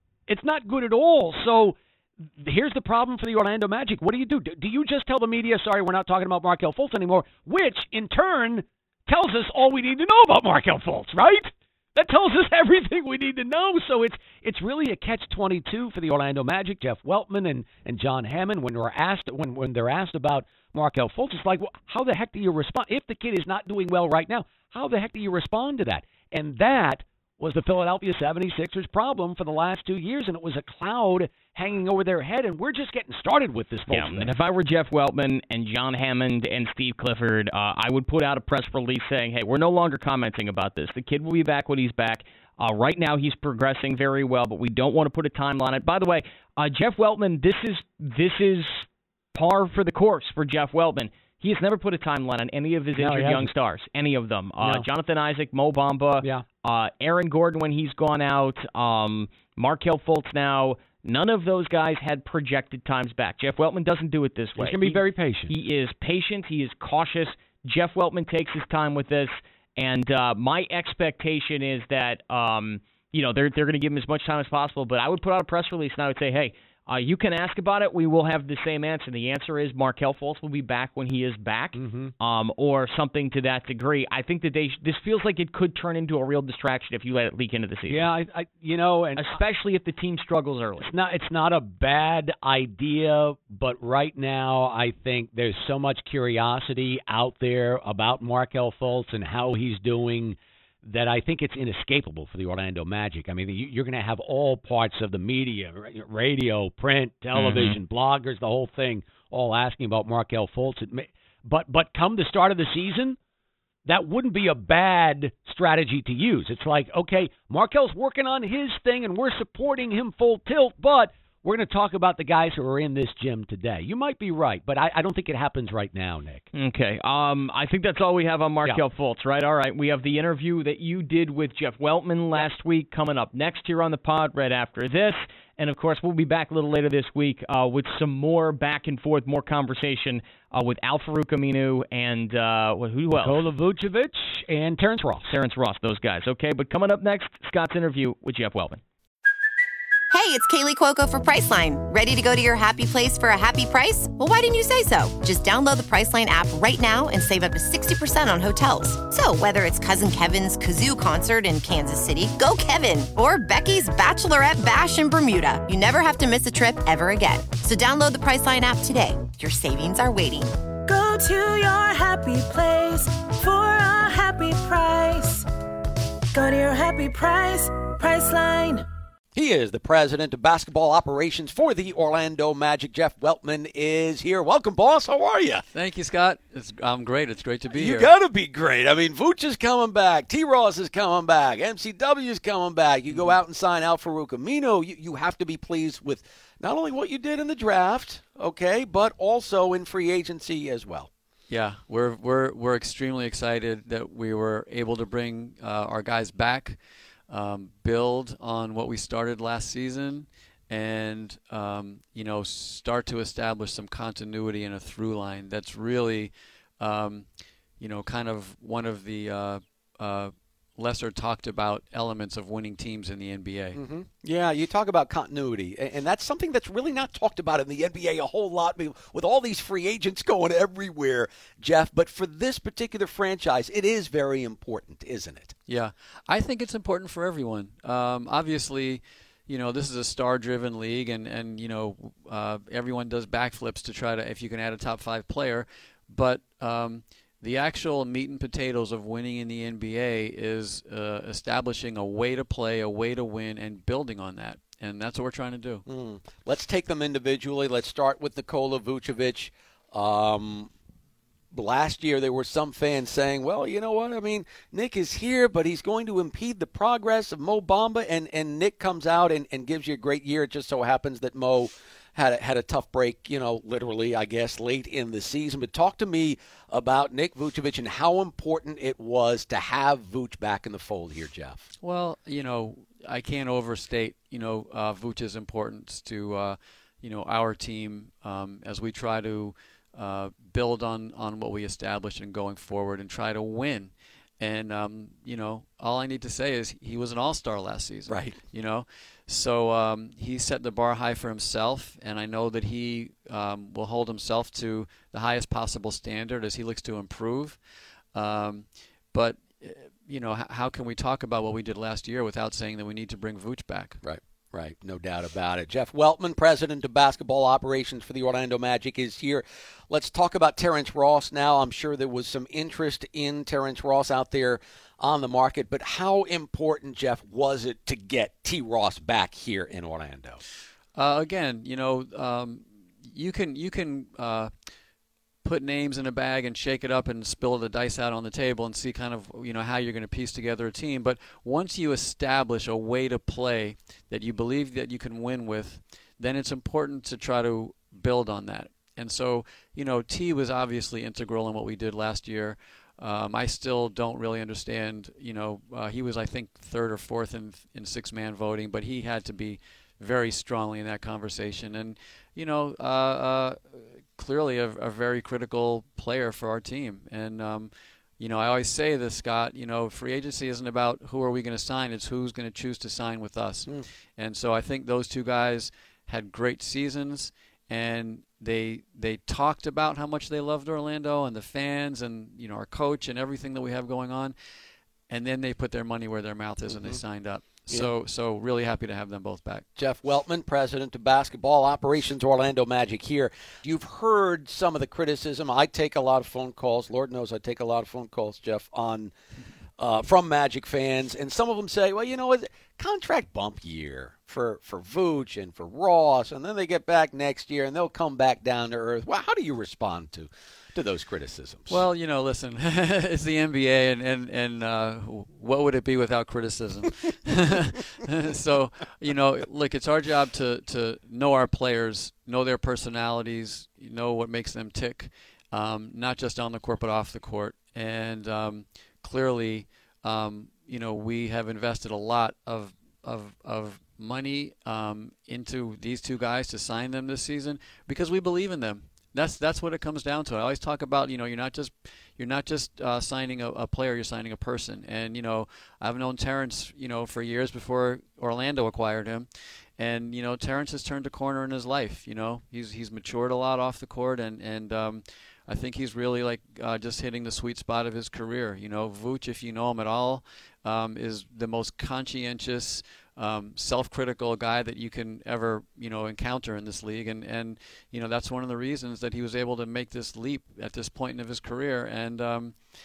It's not good at all. So here's the problem for the Orlando Magic. What do you do? Do you just tell the media, sorry, we're not talking about Markelle Fultz anymore, which in turn tells us all we need to know about Markelle Fultz, right? That tells us everything we need to know. So it's it's really a catch twenty two for the Orlando Magic, Jeff Weltman and, and John Hammond when we're asked when when they're asked about Markelle Fultz, it's like, well, how the heck do you respond if the kid is not doing well right now? How the heck do you respond to that? And that was the Philadelphia 76ers problem for the last two years, and it was a cloud hanging over their head, and we're just getting started with this. Yeah, and if I were Jeff Weltman and John Hammond and Steve Clifford, uh, I would put out a press release saying, hey, we're no longer commenting about this. The kid will be back when he's back. Uh, right now, he's progressing very well, but we don't want to put a timeline on it. By the way, uh, Jeff Weltman, this is this is par for the course for Jeff Weltman. He has never put a timeline on any of his No, injured young stars, any of them. Uh, No. Jonathan Isaac, Mo Bamba, Yeah. uh, Aaron Gordon when he's gone out, um, Markelle Fultz now. None of those guys had projected times back. Jeff Weltman doesn't do it this way. He's going to be He- very patient. he is patient. He is cautious. Jeff Weltman takes his time with this, and uh, my expectation is that um, you know they're they're going to give him as much time as possible. But I would put out a press release and I would say, hey. Uh, you can ask about it. We will have the same answer. The answer is Markelle Fultz will be back when he is back, Mhm. um, or something to that degree. I think that they this feels like it could turn into a real distraction if you let it leak into the season. yeah, I, I, you know, and especially if the team struggles early. it's not it's not a bad idea, but right now I think there's so much curiosity out there about Markelle Fultz and how he's doing that I think it's inescapable for the Orlando Magic. I mean, you- you're going to have all parts of the media, radio, print, mm-hmm. television, bloggers, the whole thing, all asking about Markelle Fultz. But but come the start of the season, that wouldn't be a bad strategy to use. It's like, okay, Markelle's working on his thing and we're supporting him full tilt, but we're going to talk about the guys who are in this gym today. You might be right, but I, I don't think it happens right now, Nick. Okay. Um, I think that's all we have on Markelle Fultz, right? All right. We have the interview that you did with Jeff Weltman last week coming up next here on the pod right after this. And of course, we'll be back a little later this week uh, with some more back and forth, more conversation uh, with Al-Farouq Aminu and uh, who else? Nikola Vucevic and Terrence Ross. Terrence Ross, those guys. Okay. But coming up next, Scott's interview with Jeff Weltman. Hey, it's Kaley Cuoco for Priceline. Ready to go to your happy place for a happy price? Well, why didn't you say so? Just download the Priceline app right now and save up to 60% on hotels. So, whether it's Cousin Kevin's Kazoo concert in Kansas City, go Kevin, or Becky's Bachelorette Bash in Bermuda, you never have to miss a trip ever again. So, download the Priceline app today. Your savings are waiting. Go to your happy place for a happy price. Go to your happy price, Priceline. He is the president of basketball operations for the Orlando Magic. Jeff Weltman is here. Welcome, boss. How are you? Thank you, Scott. It's, I'm great. It's great to be You here. You got to be great. I mean, Vooch is coming back. T. Ross is coming back. MCW is coming back. You go Mm-hmm. out and sign Al-Farouq Aminu. You, you have to be pleased with not only what you did in the draft, okay, but also in free agency as well. yeah, we're we're we're extremely excited that we were able to bring uh, our guys back, um, build on what we started last season, and um, you know start to establish some continuity and a through line. That's really, um, you know, kind of one of the uh, uh, lesser talked about elements of winning teams in the NBA. hmm Yeah, you talk about continuity, and that's something that's really not talked about in the NBA a whole lot with all these free agents going everywhere, Jeff. But for this particular franchise, it is very important, isn't it? Yeah, I think it's important for everyone. Um, obviously, you know this is a star-driven league, and and you know uh, everyone does backflips to try to if you can add a top five player, but um, the actual meat and potatoes of winning in the NBA is uh, establishing a way to play, a way to win, and building on that. And that's what we're trying to do. Mm. Let's take them individually. Let's start with Nikola Vucevic. Um, last year, there were some fans saying, well, you know what? I mean, Nick is here, but he's going to impede the progress of Mo Bamba. And, and Nick comes out and, and gives you a great year. It just so happens that Mo had a, had a tough break, you know, literally, I guess, late in the season. But talk to me about Nick Vucevic and how important it was to have Vuce back in the fold here, Jeff. Well, you know, I can't overstate, you know, uh, Vuce's importance to, uh, you know, our team um, as we try to uh, build on, on what we established and going forward and try to win. And, um, you know, all I need to say is he was an all star last season. Right. You know, so um, he set the bar high for himself, and I know that he um, will hold himself to the highest possible standard as he looks to improve. Um, but uh, you know, h- how can we talk about what we did last year without saying that we need to bring Vooch back? Right. Right, no doubt about it. Jeff Weltman, president of basketball operations for the Orlando Magic, is here. Let's talk about Terrence Ross now. I'm sure there was some interest in Terrence Ross out there on the market, but how important, Jeff, was it to get T. Ross back here in Orlando? Uh, again, you know, um, you can you can uh, put names in a bag and shake it up and spill the dice out on the table and see kind of you know how you're going to piece together a team. But once you establish a way to play that you believe that you can win with, then it's important to try to build on that. And so you know T was obviously integral in what we did last year. Um, I still don't really understand. You know, uh, he was I think third or fourth in in six man voting, but he had to be very strongly in that conversation. And you know, uh, uh, clearly a, a, very critical player for our team. And um, you know, I always say this, Scott. You know, free agency isn't about who are we going to sign; it's who's going to choose to sign with us. Mm. And so I think those two guys had great seasons, and they they talked about how much they loved Orlando and the fans and you know our coach and everything that we have going on. And then they put their money where their mouth is, mm-hmm. and they mm-hmm. signed up. So, so really happy to have them both back. Jeff Weltman, president of basketball operations Orlando Magic here. You've heard some of the criticism. I take a lot of phone calls. Lord knows I take a lot of phone calls, Jeff, on uh, from Magic fans, and some of them say, "Well, you know, what contract bump year for for Vooch and for Ross, and then they get back next year and they'll come back down to earth." Well, how do you respond to to those criticisms? Well, you know, listen, it's the NBA, and and and uh, what would it be without criticism? so, you know, look, it's our job to to know our players, know their personalities, know what makes them tick, um, not just on the court but off the court, and um, clearly, um, you know, we have invested a lot of of of money um, into these two guys to sign them this season because we believe in them that's that's what it comes down to. I always talk about you know you're not just you're not just uh, signing a, a, player, you're signing a person. And you know I've known Terrence you know for years before Orlando acquired him, and you know Terrence has turned a corner in his life. You know he's he's matured a lot off the court, and and um, I think he's really like uh, just hitting the sweet spot of his career. You know Vooch, if you know him at all, um, is the most conscientious um, self-critical guy that you can ever you know encounter in this league, and and you know that's one of the reasons that he was able to make this leap at this point in his career, and um,